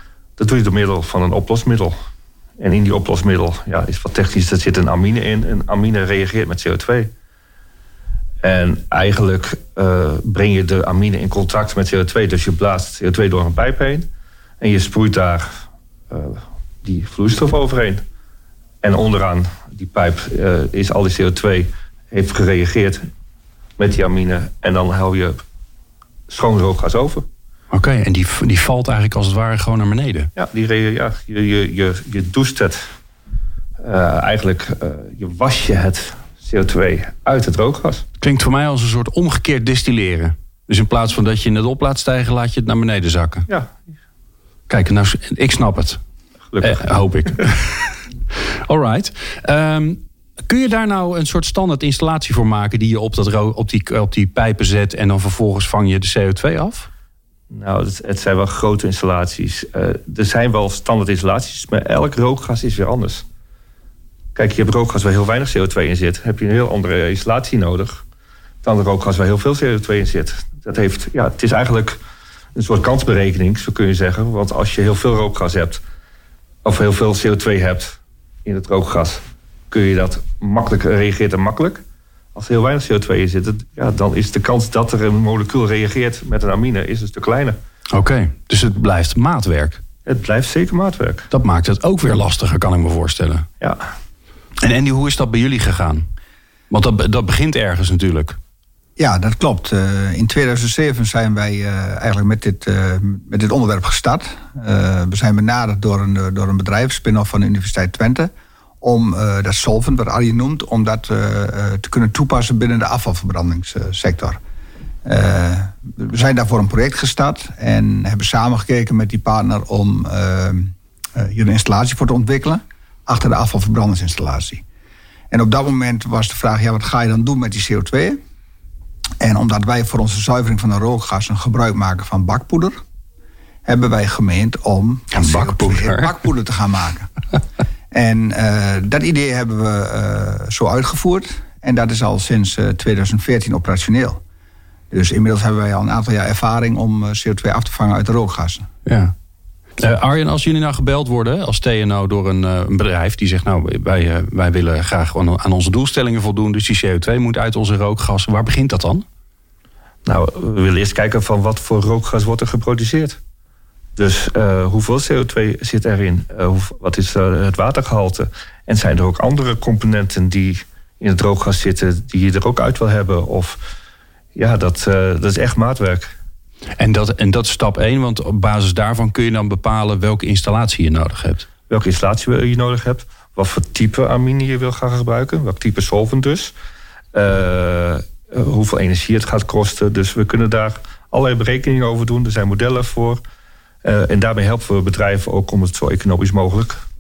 dat doe je door middel van een oplosmiddel. En in die oplosmiddel ja, is wat technisch, er zit een amine in. En amine reageert met CO2. En eigenlijk uh, breng je de amine in contact met CO2. Dus je blaast CO2 door een pijp heen. En je sproeit daar uh, die vloeistof overheen. En onderaan die pijp uh, is al die CO2 heeft gereageerd met die amine. En dan hou je schoon rookgas over. Oké, okay, en die, die valt eigenlijk als het ware gewoon naar beneden? Ja, die, ja je, je, je, je doucht het. Uh, eigenlijk, uh, je was je het CO2 uit het rookgas. Klinkt voor mij als een soort omgekeerd distilleren. Dus in plaats van dat je het op laat stijgen, laat je het naar beneden zakken. Ja. Kijk, nou, ik snap het. Gelukkig. Eh, hoop ik. Alright. Um, kun je daar nou een soort standaard installatie voor maken... die je op, dat op, die, op die pijpen zet... en dan vervolgens vang je de CO2 af? Nou, het, zijn wel grote installaties. Uh, er zijn wel standaard installaties, maar elk rookgas is weer anders. Kijk, je hebt rookgas waar heel weinig CO2 in zit. heb je een heel andere installatie nodig dan rookgas waar heel veel CO2 in zit. Dat heeft, ja, het is eigenlijk een soort kansberekening, zo kun je zeggen. Want als je heel veel rookgas hebt, of heel veel CO2 hebt in het rookgas, kun je dat makkelijk, reageert er makkelijk. Als er heel weinig CO2 in zit, ja, dan is de kans dat er een molecuul reageert met een amine is een stuk kleiner. Oké, okay, dus het blijft maatwerk. Het blijft zeker maatwerk. Dat maakt het ook weer lastiger, kan ik me voorstellen. Ja. En Andy, hoe is dat bij jullie gegaan? Want dat, dat begint ergens natuurlijk. Ja, dat klopt. Eh, in 2007 zijn wij uh, eigenlijk met dit, uh, met dit onderwerp gestart. we zijn benaderd door een, door een bedrijf, spin-off van de Universiteit Twente... om dat solvent, wat Arjen noemt, om dat te kunnen toepassen binnen de afvalverbrandingssector. we zijn daarvoor een project gestart en hebben samengekeken met die partner... om hier een installatie voor te ontwikkelen achter de afvalverbrandingsinstallatie. En op dat moment was de vraag, ja, wat ga je dan doen met die CO2? En omdat wij voor onze zuivering van de rookgassen gebruik maken van bakpoeder, hebben wij gemeend om een bakpoeder. bakpoeder te gaan maken. en uh, dat idee hebben we uh, zo uitgevoerd. En dat is al sinds uh, eh, 2014 operationeel. Dus inmiddels hebben wij al een aantal jaar ervaring om CO2 af te vangen uit de rookgassen. Ja. Uh, Arjen, als jullie nou gebeld worden als TNO door een, uh, een bedrijf die zegt: Nou, wij, uh, wij willen graag aan onze doelstellingen voldoen, dus die CO2 moet uit onze rookgassen. Waar begint dat dan? Nou, we willen eerst kijken van wat voor rookgas wordt er geproduceerd. Dus hoeveel CO2 zit erin? wat is het watergehalte? En zijn er ook andere componenten die in het rookgas zitten, die je er ook uit wil hebben? Of ja, dat, dat is echt maatwerk. En dat, en dat is stap 1, want op basis daarvan kun je dan bepalen welke installatie je nodig hebt. Welke installatie je nodig hebt, wat voor type amine je wil gaan gebruiken, welk type solvent dus. Uh, hoeveel energie het gaat kosten. Dus we kunnen daar allerlei berekeningen over doen. Er zijn modellen voor. Uh, en daarmee helpen we bedrijven ook om het zo economisch mogelijk